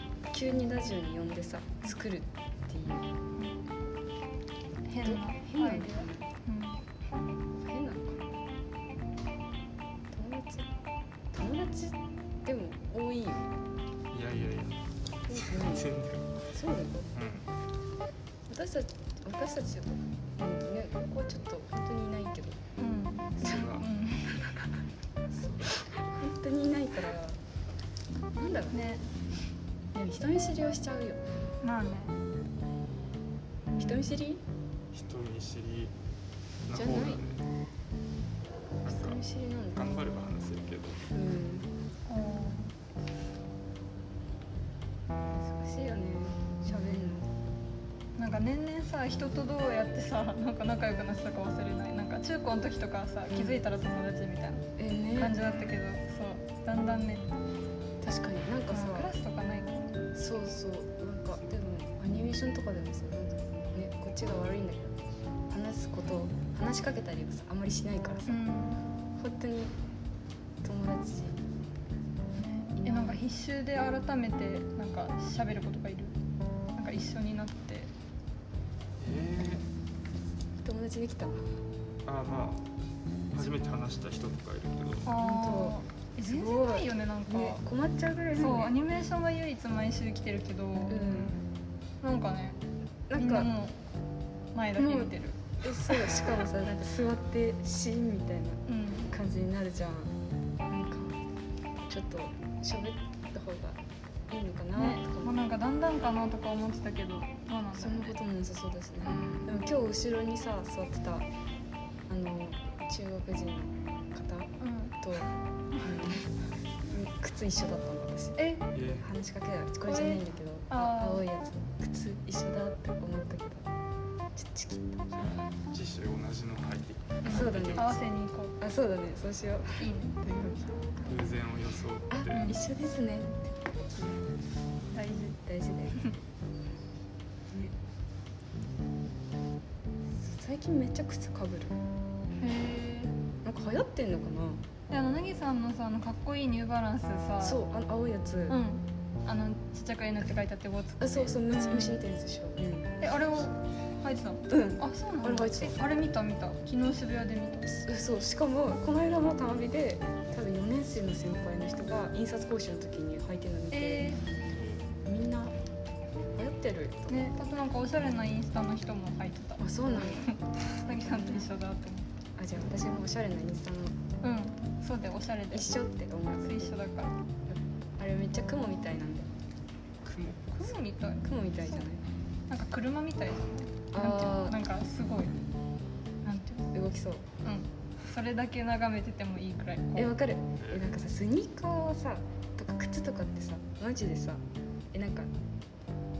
急にラジオに呼んでさ作るっていううん変な変なアイのデかなア変なのかな友達友達でも多いよいやいやいや全然だよ、そうなのうん、私たち私たちうんねここはちょっと本当にいないけどうんそれはう本当にいないからなんだろんねうね人見知りをしちゃうよまあね人見知り人見知りな方がね人見なんか知りなんだ頑張れば話せるけどうんおー難しいよね喋るのなんか年々さ人とどうやってさなんか仲良くなってたか忘れないなんか中高の時とかはさ気づいたら友達みたいえな感ねじだったけどそうだんだんね確かになんクかさラスとかないかそうそうなんかでもアニメーションとかでもさなんかねこっちが悪いんだけど話すことを話しかけたりはさあんまりしないからさ、ん本当に友達えなんか必修で改めてなんか喋ることがいるなんか一緒になってえ友達できたわー、あーまあ初めて話した人とかいるけど本えすごい全然ないよねなんか、ね困っちゃうぐらいだそうよアねニメーションは唯一毎週来てるけど、なんかねうみんんななんかもう前だけ見てるえそうしかもさなんか座ってシーンみたいなうん感じになるじゃんなんかちょっと喋った方がいいのかなねとか、まもあ、なんかだんだんかなとか思ってたけどどうなんだそろんうなねこともなさそうですね、うんでも今日後ろにさ座ってたあの中国人の方うんとあの靴一緒だったの私ええ話しかけたらこれじゃないんだけどあー青いやつ靴一緒だって思ったけどちょっとチキッー、じゃあ次週同じの履いてとそうだね合わせに行こあそうだねそうしようういいね偶然を装あって一緒ですね大事大事だよね最近めっちゃ靴かぶるへなんか流行ってんのかえあのぎさんのさあのかっこいいニューバランスさなそうあの青いやつ、うんあのちっちゃく N って書いてあってゴツあそうそう虫虫みたいなやつでしょえあれを履いてたのうん、うんあそうなあれの履いてえあれ見た見た昨日渋谷で見たそうしかもこの間もたまびで多分4年生の先輩の人が印刷講習の時に履いてるの見て、えみんな流行ってるー、ねあとなんかおしゃれなインスタの人も履いてた あ そうなんだなぎさんと一緒だってあじゃあ私もおしゃれなインスタの思ううんそうでおしゃれで一緒って思う一緒だからあれめっちゃ雲みたいなんだよ雲雲みたい雲みたいじゃないなんか車みたいじゃないなんていうのあなんかすごいなんていうのー動きそううんそれだけ眺めててもいいくらいこうえわかるえなんかさスニーカーはさとか靴とかってさマジでさえなんか